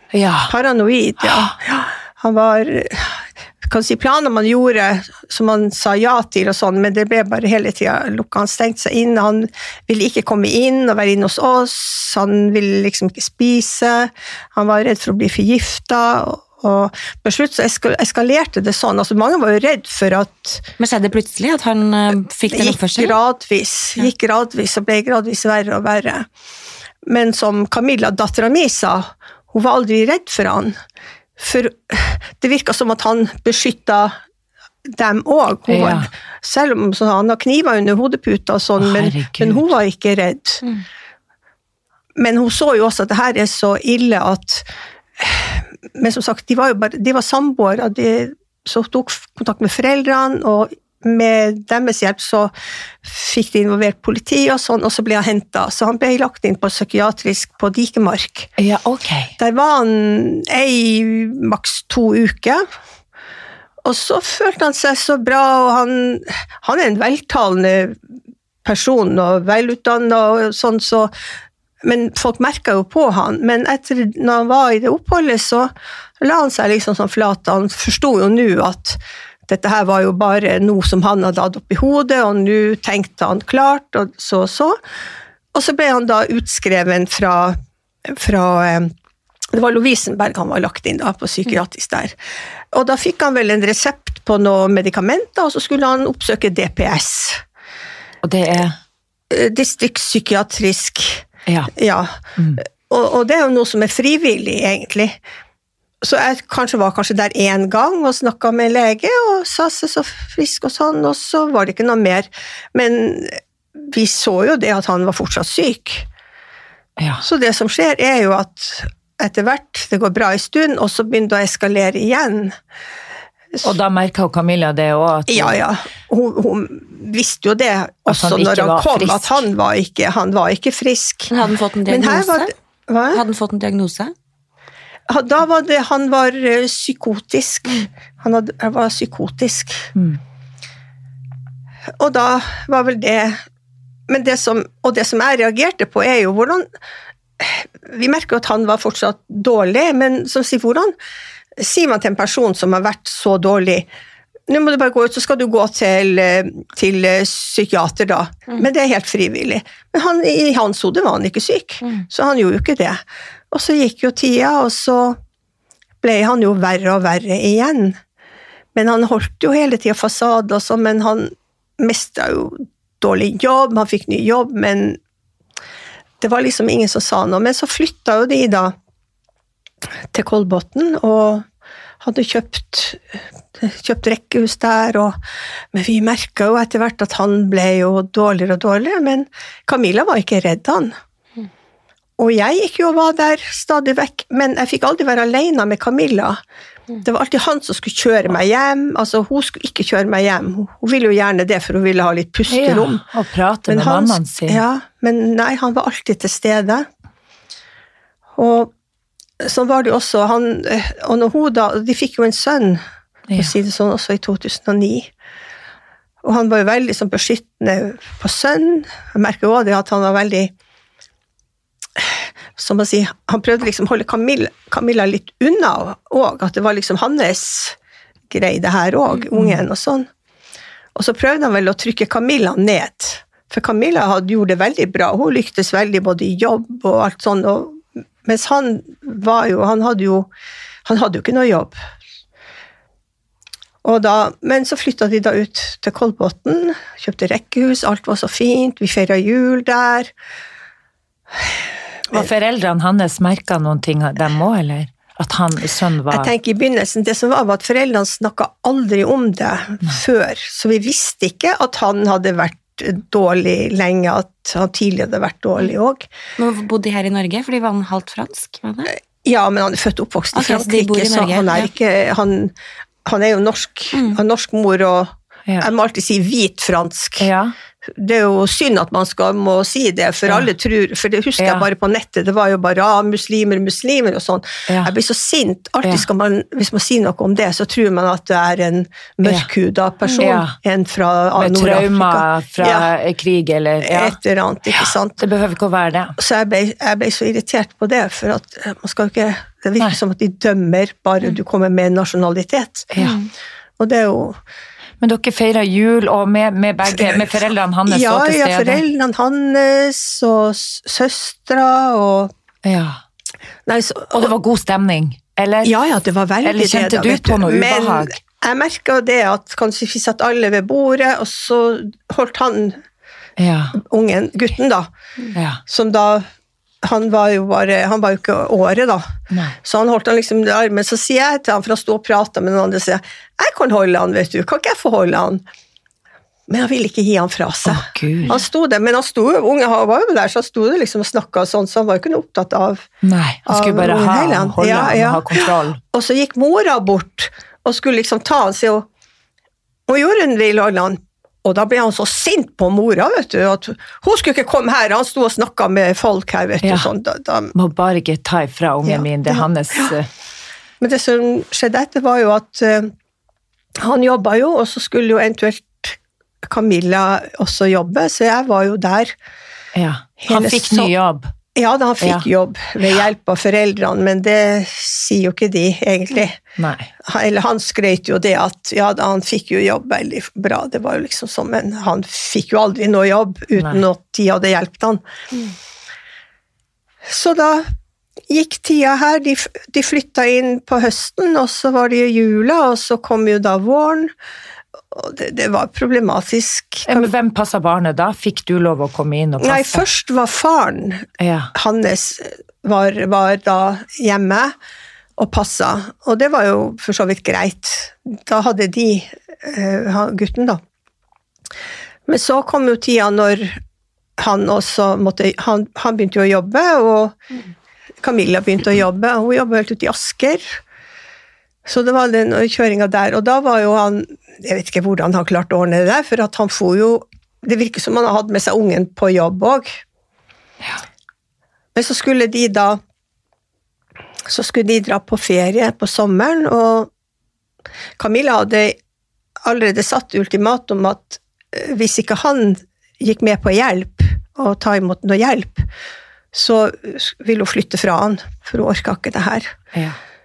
Ja. Paranoid, ja. ja. Han var kan si planer man gjorde som han sa ja til, og sånn, men det ble bare hele tida lukka. Han stengte seg inn, han ville ikke komme inn og være inne hos oss. Han ville liksom ikke spise. Han var redd for å bli forgifta. Og, på slutt så eskalerte det sånn. altså Mange var jo redd for at Men skjedde det plutselig at han eh, fikk det oppførselen? gikk gradvis, gikk gradvis og ble gradvis verre og verre. Men som Camilla, dattera mi, sa, hun var aldri redd for han. For det virka som at han beskytta dem òg. Ja. Selv om så han har kniver under hodeputa og sånn, Å, men, men hun var ikke redd. Mm. Men hun så jo også at det her er så ille at Men som sagt, de var jo bare, de var samboere. De så tok kontakt med foreldrene, og med deres hjelp så fikk de involvert politi, og sånn, og så ble han henta. Så han ble lagt inn på psykiatrisk på Dikemark. ja, ok. Der var han ei, maks to uker. Og så følte han seg så bra, og han, han er en veltalende person og velutdanna og sånn, så Men folk merka jo på han. Men etter når han var i det oppholdet, så la han seg liksom sånn flat. Han forsto jo nå at dette her var jo bare noe som han hadde hatt oppi hodet, og nå tenkte han klart, og så og så. Og så ble han da utskreven fra, fra eh, det var Lovisenberg han var lagt inn da, på psykiatrisk der. Og da fikk han vel en resept på noen medikamenter, og så skulle han oppsøke DPS. Og det er eh, Distriktspsykiatrisk Ja. Ja. Og, og det er jo noe som er frivillig, egentlig. Så jeg kanskje var kanskje der én gang og snakka med lege og sa seg så frisk og sånn, og så var det ikke noe mer. Men vi så jo det at han var fortsatt syk. ja. Så det som skjer, er jo at etter hvert, det går bra en stund, og så begynner det å eskalere igjen. Og da merka Camilla det òg. Ja, ja. Hun, hun visste jo det også han når han kom, frisk. at han var ikke, han var ikke frisk. Men Hadde han fått en diagnose? var hva? Hadde han fått en diagnose? Da var det Han var eh, psykotisk. Han hadde, var psykotisk. Mm. Og da var vel det men det som, Og det som jeg reagerte på, er jo hvordan Vi merker at han var fortsatt dårlig, men som sier hvordan sier man til en person som har vært så dårlig nå må du bare gå ut, så skal du gå til, eh, til eh, psykiater, da. Men det er helt frivillig. Men han, i hans hode var han ikke syk, så han gjorde jo ikke det. Og så gikk jo tida, og så ble han jo verre og verre igjen. Men han holdt jo hele tida fasade og sånn, men han mista jo dårlig jobb, han fikk ny jobb, men det var liksom ingen som sa noe. Men så flytta jo de da til Kolbotn, og hadde kjøpt, kjøpt rekkehus der, og, men vi merka jo etter hvert at han ble jo dårligere og dårligere, men Camilla var ikke redd han. Og jeg gikk jo og var der stadig vekk, men jeg fikk aldri være alene med Camilla. Det var alltid han som skulle kjøre meg hjem. altså Hun skulle ikke kjøre meg hjem. Hun ville jo gjerne det, for hun ville ha litt pusterom. Ja, og prate Men med han- mammaen sin. Ja, men nei, han var alltid til stede. Og sånn var det jo også. Han, eh, og når hun da, De fikk jo en sønn, for å si det sånn, også i 2009. Og han var jo veldig sånn beskyttende på sønnen. Jeg merker også det at han var veldig som å si, Han prøvde liksom å holde Camilla, Camilla litt unna òg. At det var liksom hans greie, det her òg, ungen og sånn. Og så prøvde han vel å trykke Camilla ned. For Camilla hadde gjort det veldig bra. Hun lyktes veldig både i jobb og alt sånn. Mens han var jo Han hadde jo han hadde jo ikke noe jobb. Og da, men så flytta de da ut til Kolbotn, kjøpte rekkehus, alt var så fint, vi feira jul der. Var foreldrene hans merka noen ting, dem òg, eller? At han, sønn var Jeg tenker i begynnelsen, Det som var, var at foreldrene snakka aldri om det før, så vi visste ikke at han hadde vært dårlig lenge, at han tidligere hadde vært dårlig òg. Men bodde de her i Norge, fordi var han halvt fransk? Var det? Ja, men han er født og oppvokst i Frankrike, så i Norge, så han er ja. Mm. ikke Han, han er jo norsk. Han har norsk mor og Ja. Jeg må alltid si hvit fransk. Ja. Det er jo synd at man skal må si det, for Ja. alle tror For det husker Ja. jeg bare på nettet, det var jo bare ah, muslimer, muslimer og sånn. Ja. Jeg blir så sint. Alltid skal man, Hvis man sier noe om det, så tror man at det er en mørkhuda person. En fra ah, Med Nord-Afrika. traumer fra krig, eller et eller annet, ikke sant. Det behøver ikke å være det. Så jeg ble, jeg ble så irritert på det, for at eh, man skal jo ikke Det virker Nei. som at de dømmer bare du kommer med nasjonalitet. Ja. Og det er jo Men dere feira jul og med, med begge, med foreldrene hans Ja, til stede? ja, foreldrene hans og søstera og Ja. Nei, så, Og det var god stemning, eller? Ja, ja, det var veldig Eller kjente det. du på noe Men ubehag? jeg merka det at kanskje vi satt alle ved bordet, og så holdt han Ja. ungen, gutten, da, ja. som da Han var jo bare Han var jo ikke året, da. Nei. Så han holdt han liksom i armen. Så sier jeg til han, for han sto og prata med noen andre, sier jeg, kan holde han, vet du. Kan ikke jeg få holde han? Men han ville ikke gi han fra seg. Å, Han sto der, men han sto jo, unge var jo der, så han sto der liksom og snakka sånn, så han var jo ikke noe opptatt av Nei, han skulle bare ha, han. holde Ja, ja. og ha kontroll. Og så gikk mora bort og skulle liksom ta han, så og Jorunn vil holde han. Og da ble han så sint på mora, vet du, at hun skulle ikke komme her, han sto og snakka med folk her, vet Ja. du. Sånn, da, da. Må bare ikke ta ifra ungen Ja, min, det er hans ja. eh, Men det som skjedde etter, var jo at uh, han jobba jo, og så skulle jo eventuelt Camilla også jobbe, så jeg var jo der. Ja. Han fikk ny jobb. Ja, da han fikk jobb ved hjelp av foreldrene, men det sier jo ikke de, egentlig. Nei. Eller han skrøt jo det at ja, da, han fikk jo jobb veldig bra, det var jo liksom sånn, men han fikk jo aldri noe jobb uten Nei. at de hadde hjulpet han. Så da gikk tida her, de, de flytta inn på høsten, og så var det jo jula, og så kom jo da våren, og det, det var problematisk. Men hvem passa barnet da? Fikk du lov å komme inn og passe? Nei, først var faren Ja. hans var, var da hjemme og passa, og det var jo for så vidt greit. Da hadde de, uh, gutten da. Men så kom jo tida når han også måtte Han, han begynte jo å jobbe, og Camilla begynte å jobbe. Hun jobba helt ute i Asker. Så det var den kjøringa der. Og da var jo han Jeg vet ikke hvordan han klarte å ordne det der, for at han for jo Det virker som han hadde med seg ungen på jobb òg. Men så skulle de da Så skulle de dra på ferie på sommeren, og Camilla hadde allerede satt ultimatum at eh, hvis ikke han gikk med på hjelp, og ta imot noe hjelp, så ville hun flytte fra han, for hun orka ikke det her. ja.